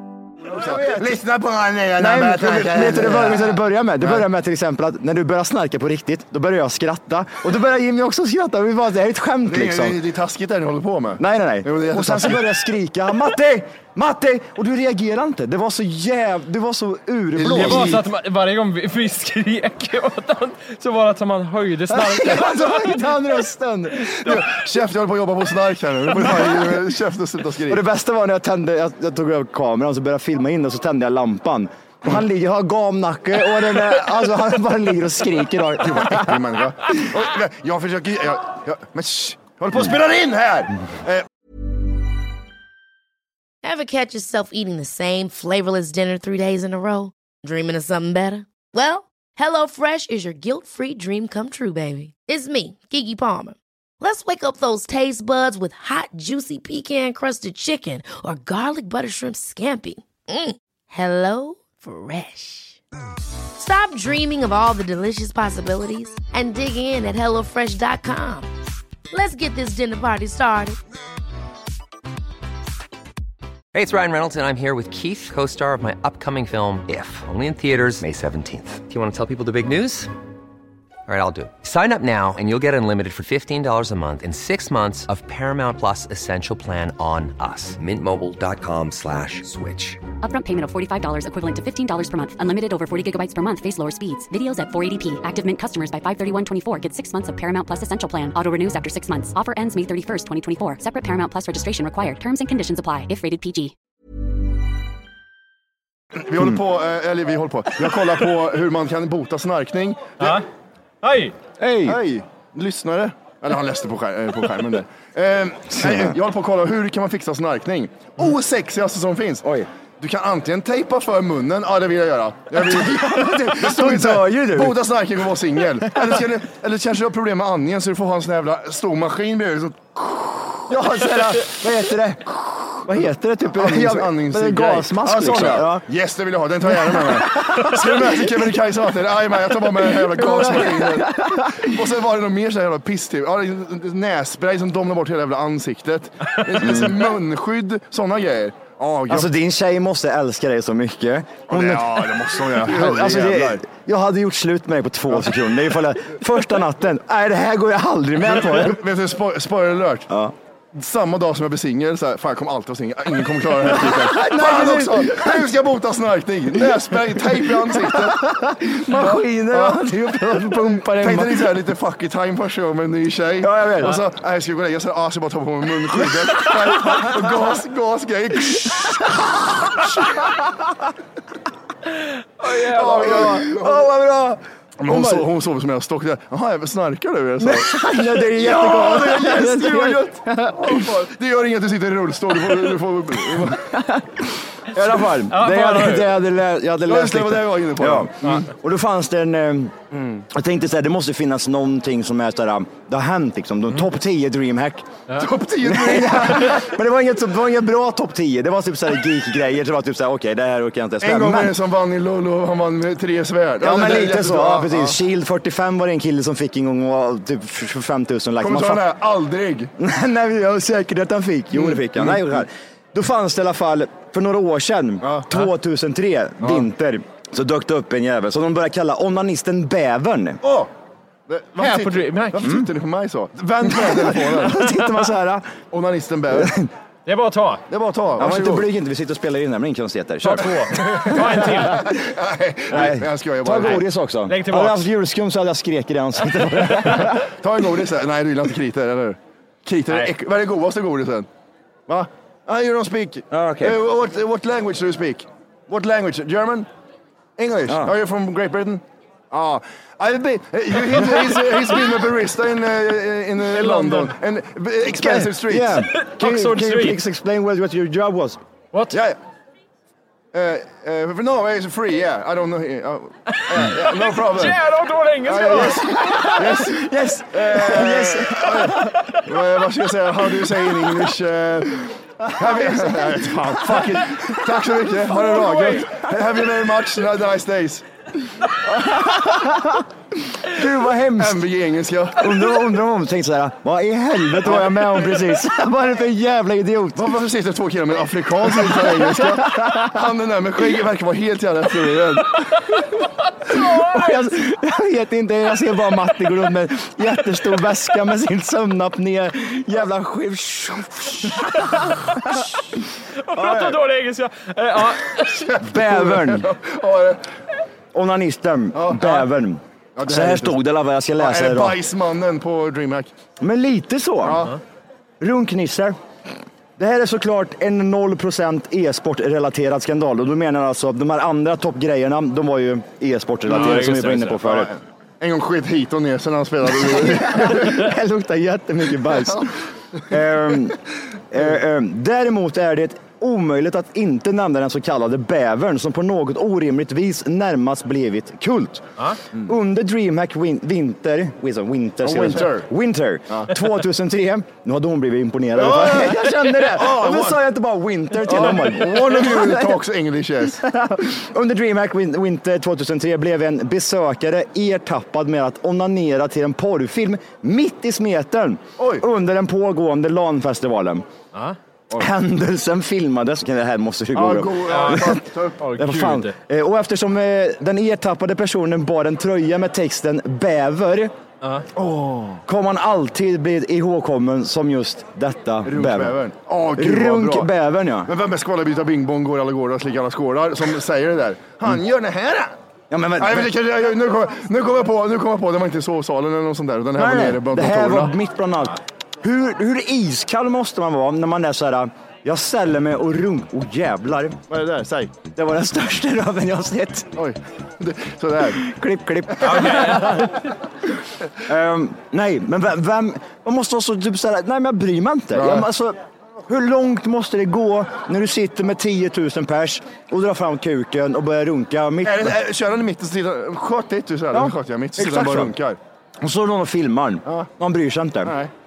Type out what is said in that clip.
Lyssna på den nya Nej, men, vet du det börjar- vet du det börjar med? Det börjar med till exempel att när du börjar snarka på riktigt, då börjar jag skratta. Och då börjar Jimmy också skratta. Vi bara, det här är ett skämt Det liksom. är, det är taskigt det ni håller på med. Nej, nej, Jo, det nej. är Och sen så började jag skrika Matti! Matti! Och du reagerar inte. Det var så jäv... Det var så urblåst. Det var så att varje gång vi skrek åt honom så var det som han höjde Så höjde han rösten. Käft, jag håller på att jobba på snark här nu. Nu får du fan ge- Käft och sluta Och det skrika. bästa var när jag tände, jag, jag tog över kameran och så började jag filma in och så tände jag lampan. Och han ligger, har gamnacke och den där, alltså han bara ligger och skriker. rakt- Gud vad äcklig människa. Och, men, Jag försöker... Jag, jag, men shh! Jag håller på att spela in här! Eh, Ever catch yourself eating the same flavorless dinner three days in a row? Dreaming of something better? Well, HelloFresh is your guilt free dream come true, baby. It's me, Kiki Palmer. Let's wake up those taste buds with hot, juicy pecan crusted chicken or garlic butter shrimp scampi. Mm. Hello Fresh. Stop dreaming of all the delicious possibilities and dig in at HelloFresh.com. Let's get this dinner party started. Hey, it's Ryan Reynolds, and I'm here with Keith, co star of my upcoming film, If, only in theaters, May 17th. Do you want to tell people the big news? All right, I'll do. it. Sign up now and you'll get unlimited for $15 a month and six months of Paramount Plus Essential Plan on us. Mintmobile.com slash switch. Upfront payment of $45 equivalent to $15 per month. Unlimited over 40 gigabytes per month. Face lower speeds. Videos at 480p. Active Mint customers by 531.24 get six months of Paramount Plus Essential Plan. Auto renews after six months. Offer ends May 31st, 2024. Separate Paramount Plus registration required. Terms and conditions apply if rated PG. Vi håller på, eh, eller vi håller på. Jag kollar på hur man kan bota snarkning. Hej! Hej! Hej, lyssnare. Eller han läste på, skär, eh, på skärmen där. Eh, nej, jag håller på att kolla, hur kan man fixa snarkning? Osexigaste som finns. Oj. Du kan antingen tejpa för munnen, ja det vill jag göra. Jag vill, det Då inte så här, dör ju typ, du. Bota snarkning och vara singel. Eller, ska du- eller kanske du har problem med andningen så du får ha en sån här jävla stor maskin bredvid. Så, Ja, så här, vad heter det? Vad heter det? Typ andnings, Ja, andningsgrej. en gasmask ja, sån, liksom. Ja. Ja. Yes, det vill jag ha. Den tar jag gärna med mig. Ska du med till Kebnekaise och allt det? Jajamän, jag tar bara med den här jävla gasmaskinen. Och sen var det något mer så här jävla piss typ. Ja, det är en- en nässpray som domnar bort hela jävla ansiktet. Mm. Munskydd, sådana grejer. Ja, jag... Alltså din tjej måste älska dig så mycket. Hon, ja, det måste hon göra. alltså, Herrejävlar. det, jag hade gjort slut med dig på två sekunder ifall jag, första natten, nej det här går jag aldrig med på. Vet du, spo- spoiler alert. Samma dag som jag blir singel, så här, fan jag kommer alltid vara singel, ingen kommer klara den här typen. fan precis. också! Hur ska jag bota snarkning? Nässpray, tejp i ansiktet. Maskiner och alltihop pumpar en. typ. Tänkte ni såhär lite fuck it time första gången med en ny tjej? Ja, jag vet. Och så, nej jag ska gå och lägga mig, jag ska bara ta på mig munskyddet. och gas, gasgrejer. Ja, men- Åh vad bra! men Hon, sov, hon sover som en stock. där. Jaha, jag snarkar du? eller Så. Nej, det är jättegott. det är yes, gud vad gött! Åh, fan. Det gör inget att du sitter i rullstol. Du får, du får, du får. I alla fall, Ja, det jag bara hade, nu. det jag hade, lä- jag hade Ja, läst just det, lite. vad det var jag inne på. Ja. Ja. Mm. Mm. Och då fanns det en, eh, jag tänkte så här, det måste finnas någonting som är sådär, det har hänt liksom, de Mm. topp 10 DreamHack. Topp 10 dreamhack. Men det var inget, så- det var inget bra topp 10, det var typ såhär geek-grejer, så det var typ såhär, okej det här orkar jag inte ens En med. gång var Men- det som vann i LOL och han vann med tre svärd. Ja, men det är lite så. jättebra. Ja, precis. Shield 45 var det en kille som fick en gång och var typ 25 000 likes. Man Kommentaren fatt- är aldrig. Nej, Nej, jag är säker att han fick. Jo, Mm. det fick han. Nej, så här. Då fanns det i alla fall, för några år sedan, 2003, vinter, så dök det upp en jävel som de började kalla onanisten Bävern. Åh! Det- varför Här på Mm. tittar- DreamHack. Varför tittar ni på mig så? Vänd på den telefonen. Då sitter man så här. Onanisten bär. Det är bara att ta. Det är bara att ta. Ja, var inte Varsågod. blyg inte, vi sitter och spelar in nämligen konstigheter. Kör. Ta en till. Alltså. Nej, jag skojar Ta bara. godis också. Hade Lägg jag tillbaka. haft julskum så hade jag skrek i det ansiktet. Ta en godis. här. Nej, du gillar inte kritor, eller hur? Kritor är äck- Vad är det godaste godisen? Va? Ah, you don't speak. Ah, okay. Eh, what, what language do you speak? What language? German? English? Ah. Are you from Great Britain? Ah, I've been. eh, you- he's, he's, he's been a barista in uh, in, uh, London. and eh, expensive streets. Yeah. Can you, Oxford can you Street. please explain what, what your job was? What? Yeah. Uh, uh, no, it's free. Yeah, I don't know. Uh, yeah, yeah, no problem. Jävlar vad dålig engelska det var. Yes. Yes! yes. Eh, vad ska jag säga? How do you say in English? Eh, have you, Nej, fan, fuck it. Tack så mycket. Ha det bra. Gött. Have you very much. Have nice days. Gud vad hemskt! MVG engelska. Undrar undrar om de tänkte såhär, vad i helvete var jag med om precis? Vad är det för jävla idiot? Var- Varför sitter två killar med afrikansk och inte engelska? Han den där med skägg verkar vara helt jävla fluid. Jag, jag vet inte, jag ser bara Matti gå runt med en jättestor väska med sin sömnapné. Jävla skiv... Prata dålig engelska. Eh, ja. Bävern. Ja, det- Onanisten. Bävern. Ja, det Så här är här lite- stod det i alla fall, jag ska ja, läsa är det det då. bajsmannen på DreamHack? Men lite så. Ja. Runknisse. Det här är såklart en 0% e-sportrelaterad skandal och då menar jag alltså de här andra toppgrejerna, de var ju e-sportrelaterade Ja, som vi just var det, inne på just förut. En gång skit hit och ner sen han spelade. Det luktar jättemycket bajs. Ehm, eh, ehm, däremot är det omöjligt att inte nämna den så kallade bävern som på något orimligt vis närmast blivit kult. Mm. Under DreamHack win- Winter, Winter, winter, ska jag säga. Winter. winter 2003, nu hade hon blivit imponerad. jag kände det. Ja, Och då what- sa jag inte bara Winter till honom. One of you talks English yes. Under DreamHack Win- Winter 2003 blev en besökare ertappad med att onanera till en porrfilm mitt i smeten Oj. under den pågående LAN-festivalen. Händelsen filmades. Okej, Det här måste ju gå Ja, bra. go, ja, ta- ta upp. Åh, Ja, vad fan. gud. Eh, Och eftersom eh, den ertappade personen bar en tröja med texten bäver kom han alltid bli ihågkommen som just detta bäver. Runkbävern. Åh, gud, vad bra. Runkbävern ja. Men vem är skvallerbyta bingbong, går alla gårdar, slickar alla skålar som säger det där? Han gör det här! då. ja Mm. men, Nej, men det kanske- jag- nu kom, nu kom jag på, nu kom jag på, det var inte i sovsalen eller något sånt där, utan det här var nere bland det här var kontorerna. mitt bland allt. Hur, hur iskall måste man vara när man är så här, jag ställer mig och runk... Åh jävlar. Vad är det där? Säg. Det var den största röven jag har sett. Oj. Det- Sådär. Klipp, klipp. Ehm, nej, men vem, vem... Man måste vara så typ så här, nej men jag bryr mig inte. Nej. Jag, alltså, hur långt måste det gå när du sitter med 10 000 pers och drar fram kuken och börjar runka mitt Är det, är, kör han i mitten så tittar han, sköt dit du sådär, Ja, ja. sköt jag mitt, så sitter exakt han bara så. runkar. Och så är det någon och filmar. Ja. Man bryr sig inte. Nej.